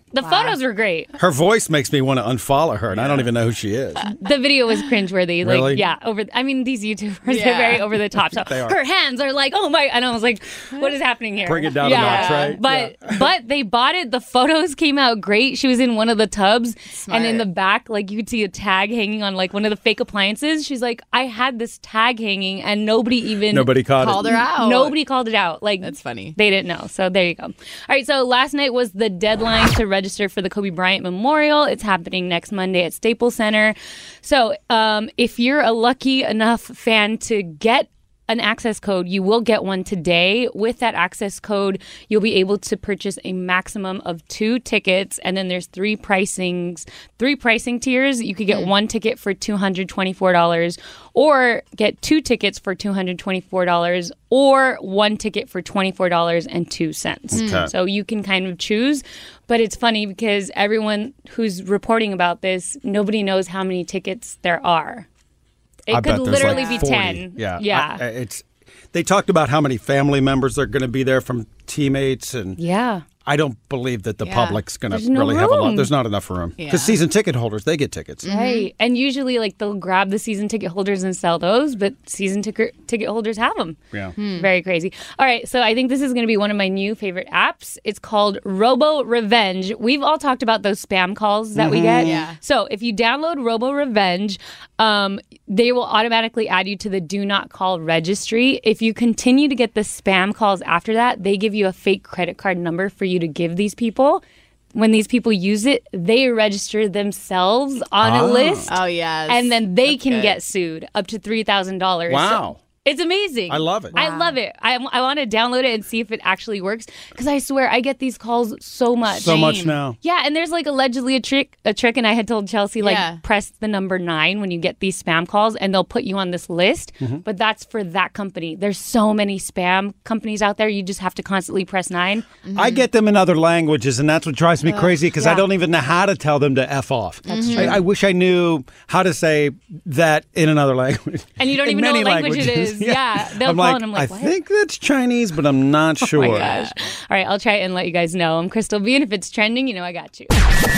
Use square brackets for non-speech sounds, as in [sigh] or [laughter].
The photos were great. Her voice makes me want to unfollow her, and I don't even know who she is. Uh, The video was cringeworthy. Really? Like, yeah, over. I mean, these YouTubers are Yeah. very over the top. So are. her hands are like, oh my! And I was like, what is happening here? Bring it down a notch, right? But [laughs] but they bought it. The photos came out great. She was in one of the tubs, and in the back, like you could see a tag hanging on like one of the fake appliances. She's like, I had this tag hanging, and nobody even Nobody caught Called it. her out. Nobody called it out. Like That's funny. They didn't know. So there you go. All right. So last night was the deadline to register for the Kobe Bryant Memorial. It's happening next Monday at Staples Center. So um, if you're a lucky enough fan to get an access code, you will get one today. With that access code, you'll be able to purchase a maximum of two tickets, and then there's three pricings, three pricing tiers. You could Mm. get one ticket for two hundred twenty-four dollars, or get two tickets for two hundred twenty-four dollars, or one ticket for twenty-four dollars and two cents. Mm. So you can kind of choose. But it's funny because everyone who's reporting about this, nobody knows how many tickets there are. It I could bet there's like literally be 40. ten. Yeah. Yeah. I- I- it's, they talked about how many family members are going to be there from teammates, and yeah. I don't believe that the Yeah. public's going to There's no really have a lot. room. Mm. There's not enough room. Because Yeah. season ticket holders, they get tickets. Right. And usually, like, they'll grab the season ticket holders and sell those, but season ticket ticket holders have them. Yeah. Hmm. Very crazy. All right. So I think this is going to be one of my new favorite apps. It's called Robo Revenge. We've all talked about those spam calls that we get. Mm-hmm. Yeah. So if you download Robo Revenge, um, they will automatically add you to the do not call registry. If you continue to get the spam calls after that, they give you a fake credit card number for you to give these people. When these people use it, they register themselves on a list Oh yes. and then they can good. get sued up to three thousand dollars. Wow. it's amazing. I love it. I love it. I, I want to download it and see if it actually works because I swear I get these calls so much. So much now. yeah, and there's like allegedly a trick, a trick, and I had told Chelsea like Yeah. press the number nine when you get these spam calls, and they'll put you on this list. Mm-hmm. But that's for that company. There's so many spam companies out there. You just have to constantly press nine. I get them in other languages, and that's what drives me crazy because I Mm-hmm. yeah. don't even know how to tell them to f off. That's true. I, I wish I knew how to say that in another [laughs] language. And you don't In even know many what language it languages. [laughs] is. Yeah. They'll I'm call like, and I'm like, I "What?" think that's Chinese, but I'm not sure. [laughs] Oh my gosh. All right, I'll try it and let you guys know. I'm Crystal B, and if it's trending, you know I got you.